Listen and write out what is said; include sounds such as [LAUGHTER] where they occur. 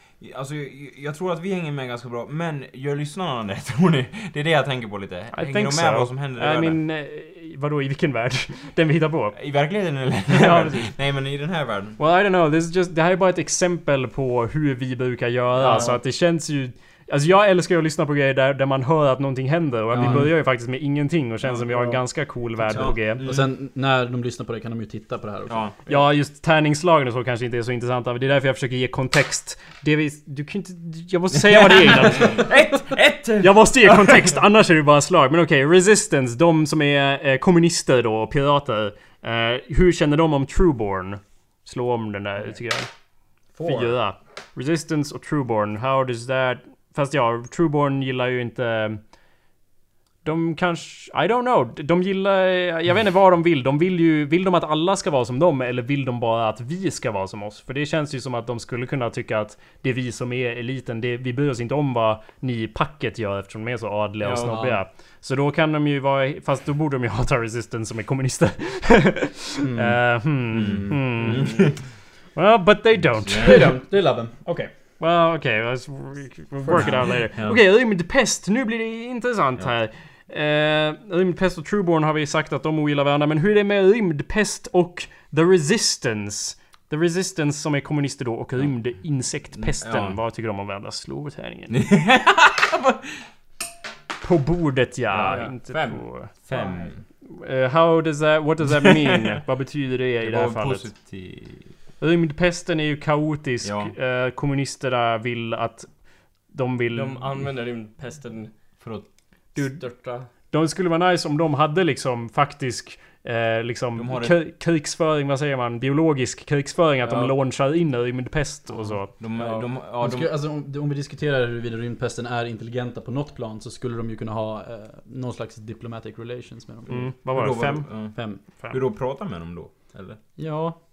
Alltså, jag, jag tror att vi hänger med ganska bra. Men gör lyssnarna det [LAUGHS] tror ni? Det är det jag tänker på lite. hänger de think med so. vad som händer i I världen? mean, eh, vadå i vilken värld? [LAUGHS] Den vi hittar på? I verkligheten eller? [LAUGHS] Ja, Nej men i den här världen. Well, I don't know. This is just, det här är bara ett exempel på hur vi brukar göra. Ja. Så att det känns ju... Alltså jag älskar ju att lyssna på grejer där, där man hör att någonting händer. Och Ja. vi börjar ju faktiskt med ingenting och känns Ja, som vi har en ja. ganska cool värld Ja. på G. Och sen när de lyssnar på det kan de ju titta på det här [LAUGHS] också. Ja. Mm. Ja, just tärningslagen och så kanske inte är så intressanta. men Det är därför jag försöker ge kontext. Det vi, du kan inte... Jag måste säga vad det är innan. [LAUGHS] Ett! Ett! Jag måste ge kontext, annars är det bara slag. Men okej, Resistance, de som är eh, kommunister då och pirater. Eh, hur känner de om Trueborn? Slå om den där tycker jag. Fyra. Resistance och Trueborn, how does that... Fast ja, Trueborn gillar ju inte... De kanske... I don't know. De gillar... Jag vet inte vad de vill. De vill ju... Vill de att alla ska vara som dem? Eller vill de bara att vi ska vara som oss? För det känns ju som att de skulle kunna tycka att det är vi som är eliten. Det, vi bryr oss inte om vad ni i packet gör eftersom de är så adliga och Ja. snobbiga. Så då kan de ju vara... Fast då borde de ju hata Resistance som är kommunister. Eh, hmm, Mm. hmm. [LAUGHS] Well, but they [LAUGHS] don't. Det är de, det är labben. Okej. Well, okay, let's we'll work it out later. Okej, rymdpest. Nu blir det intressant här. Eh, rymdpest och Trueborn har vi sagt att de ogillar varandra, men hur är det med rymdpest och The Resistance? The Resistance som är kommunister då och rymdinsektpesten. Ja. Vad tycker de om varandra? Slå tärningen. på bordet ja, Ja, ja. inte Fem. på... Fem. Eh, how does that, what does that [LAUGHS] mean? Vad betyder det i det här Det var fallet? positivt. Rymdpesten är ju kaotisk. Ja. Eh, kommunisterna vill att de vill... De De, använder rymdpesten för att Du- störta. skulle vara nice om de hade liksom faktisk eh, liksom De har ett- kri- krigsföring, vad säger man? Biologisk krigsföring. Att Ja. de launchar in rymdpest och så. De, Ja. de, ja, De skulle, de, alltså, om, om vi diskuterar huruvida rymdpesten är intelligenta på något plan så skulle de ju kunna ha eh, någon slags diplomatic relations med dem. Mm, vad var hur det? då- Fem? ja. Fem. Hur då pratar med dem då? Eller? Ja.